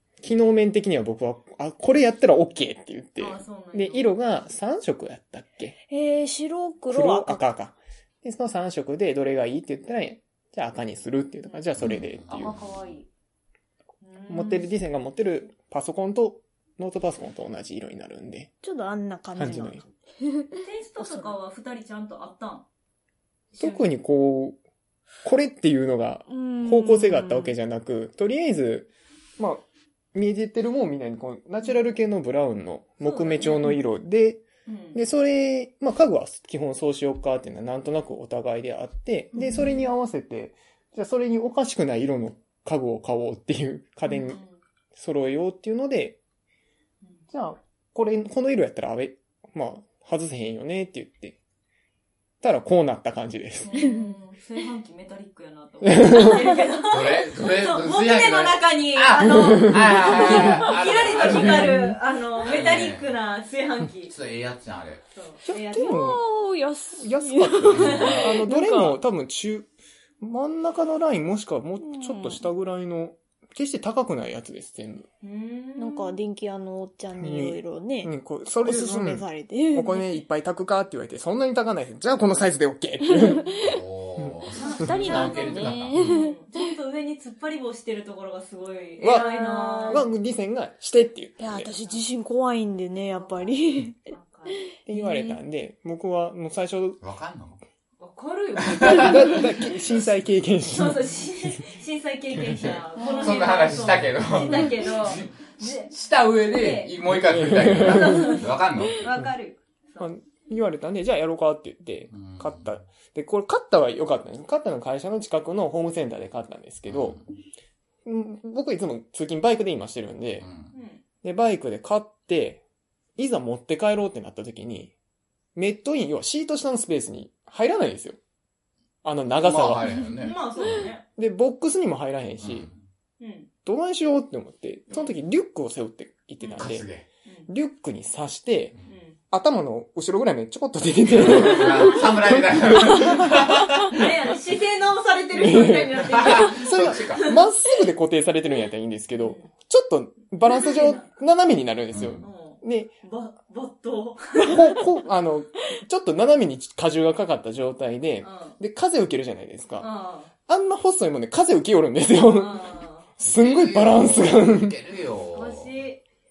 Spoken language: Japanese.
機能面的には僕は、あ、これやったら OK って言って、あそうなんで、や色が3色やったっけえー、白、黒、黒、赤。赤、赤。で、その3色でどれがいいって言ったら、じゃあ赤にするっていうとか、じゃあそれでっていうあ。可愛い持ってる、ディセンが持ってるパソコンと、ノートパソコンと同じ色になるんで、ちょっとあんな感感じじのの。色。テイストとかは二人ちゃんとあったん特にこう、これっていうのが方方向性があったわけじゃなく、とりあえず、まあ、見えてるもんみたいに、こう、ナチュラル系のブラウンの木目調の色で、うんで、それ、まあ、家具は基本そうしようかっていうのはなんとなくお互いであって、うで、んそれに合わせて、じゃあそれにおかしくない色の家具を買おうっていう家電揃えようっていうので、じゃあ、これ、この色やったらあれ、まあ、外せへんよねって言って、たらこうなった感じです。うん炊飯器メタリックやなと思ってるけど。どれどれそう、ど木れや目けどのあ中に、ああの、ああああ ひらりと光る、あの、んメタリックな炊飯器。ちょっとええやつじゃん、あれ。そう。やえでもおー、安い。安かったよね。 あの、どれなんもか多分中、真ん中のラインもしくはもうちょっと下ぐらいの、決して高くないやつです、全部。うんなんか、電気屋のおっちゃんにいろいろね、うん、こうそれおすすめされて。うんお金いっぱい炊くかって言われて、そんなに炊かないです。じゃあこのサイズで OK っていう。おー。二人なん受だけ入れてなかったね。うんちょっと上に突っ張り棒してるところがすごい、うわ偉いなまあ、リセンがしてって言っいや、たんで、っ私地震怖いんでね、やっぱり。わかて言われたんで、僕はもう最初、わかんのるわかるよ。だだだ震災経験しそうたそ。う、し震災経験者。このそんな話したけどそうしたけど、でした上で、もう一回作りたいけど。わかんのわかる。そまあう言われたんで、じゃあやろうかって言って、買った。で、これ買ったは良かったんです。買ったのは会社の近くのホームセンターで買ったんですけど、うん僕いつも通勤バイクで今してるんうん、でう、んうんで、バイクで買って、いざ持って帰ろうってなった時に、メットイン、要はシート下のスペースに入らないんですよ。あの長さは。まあ入れへんよねまあそうだね。で、ボックスにも入らへんし、うん。どないしようって思って、その時リュックを背負って行ってたん担で、げ。リュックに刺して、うんうん頭の後ろぐらいまでちょこっと出てて、侍みたいな。あれやね、姿勢直されてる人みたいになってる。それがそっちかまっすぐで固定されてるんやったらいいんですけど、ちょっとバランス上斜めになるんですよ。うんもで、う、ば、没頭。こう、こう、あの、ちょっと斜めに荷重がかかった状態うでん。、で、風受けるじゃないですか。うあんな細いもんで風受けよるんですよ。ん。すんごいバランスが。いけるうん。よ。惜しい。